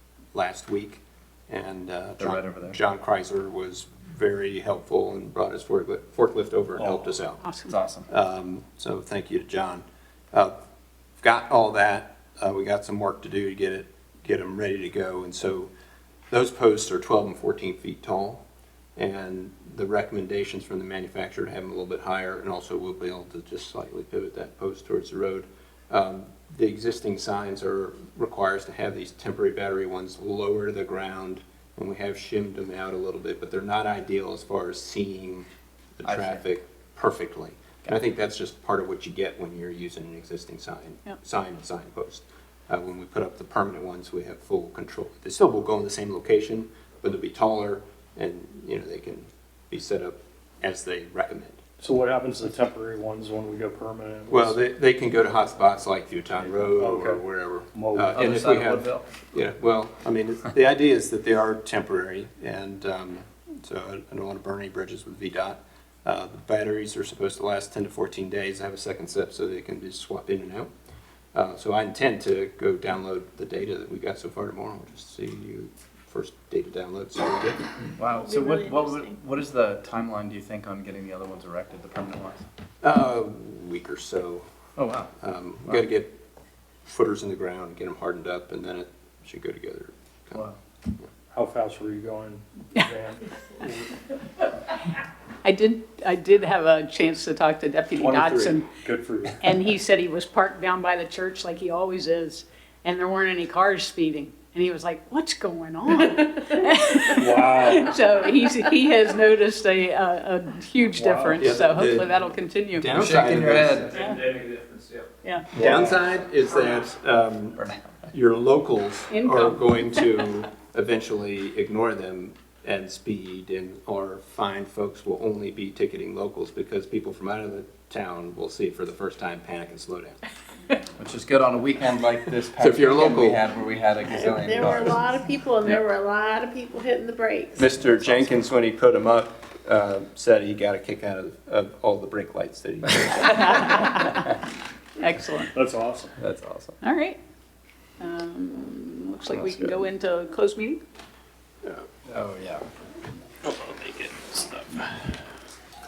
last week, and uh, They're right over there. John Kreiser was very helpful and brought his forklift, forklift over and helped Oh. us out. It's awesome. Um, so thank you to John. Uh, got all that. Uh, we got some work to do to get it, get them ready to go. And so those posts are 12 and 14 feet tall. And the recommendations from the manufacturer to have them a little bit higher, and also we'll be able to just slightly pivot that post towards the road. Um, the existing signs are requires to have these temporary battery ones lower to the ground, and we have shimmed them out a little bit, but they're not ideal as far as seeing the I see. traffic perfectly. And I think that's just part of what you get when you're using an existing sign, Yep. sign and signpost. Uh, when we put up the permanent ones, we have full control. They still will go in the same location, but they'll be taller and, you know, they can be set up as they recommend. So what happens to the temporary ones when we go permanent? Well, they, they can go to hotspots like Newtown Road or Okay. wherever. Mobile. Uh, and Other if side we of have- Woodville. Yeah, well, I mean, it's- the idea is that they are temporary, and um, so I- I don't want to burn any bridges with VDOT. Uh, The batteries are supposed to last 10 to 14 days, have a second set, so they can be swapped in and out. Uh, So I intend to go download the data that we got so far tomorrow, just see you, first data download, so we get. Wow. It'd So be what, really what, would- interesting. what is the timeline, do you think, on getting the other ones erected, the permanent ones? A Uh, week or so. Oh, wow. Um, Got to get footers in the ground, get them hardened up, and then it should go together. Wow. How fast were you going? Van? I did, I did have a chance to talk to Deputy 23. Dodson, Good for you. and he said he was parked down by the church like he always is, and there weren't any cars speeding. And he was like, what's going on? Wow. So he's, he has noticed a, a, a huge Wow. difference, Yeah, so the- hopefully that'll continue. Down- You're Outside shaking of your this. head. Yeah, Downside is that um, your locals are Income. going to eventually ignore them and speed and, or fine folks will only be ticketing locals because people from out of the town will see it for the first time, panic and slow down. Which is good on a weekend like this past So if you're weekend we local- had, where we had a gazillion There were a cars. lot of people, and there were a lot of people hitting the brakes. Mr. Jenkins, when he put them up, uh, said he got a kick out of, of all the brake lights that he. excellent. That's awesome. That's awesome. All right. Um, looks like we Sounds can go good. into closed meeting. Oh, yeah. Thank you Jim.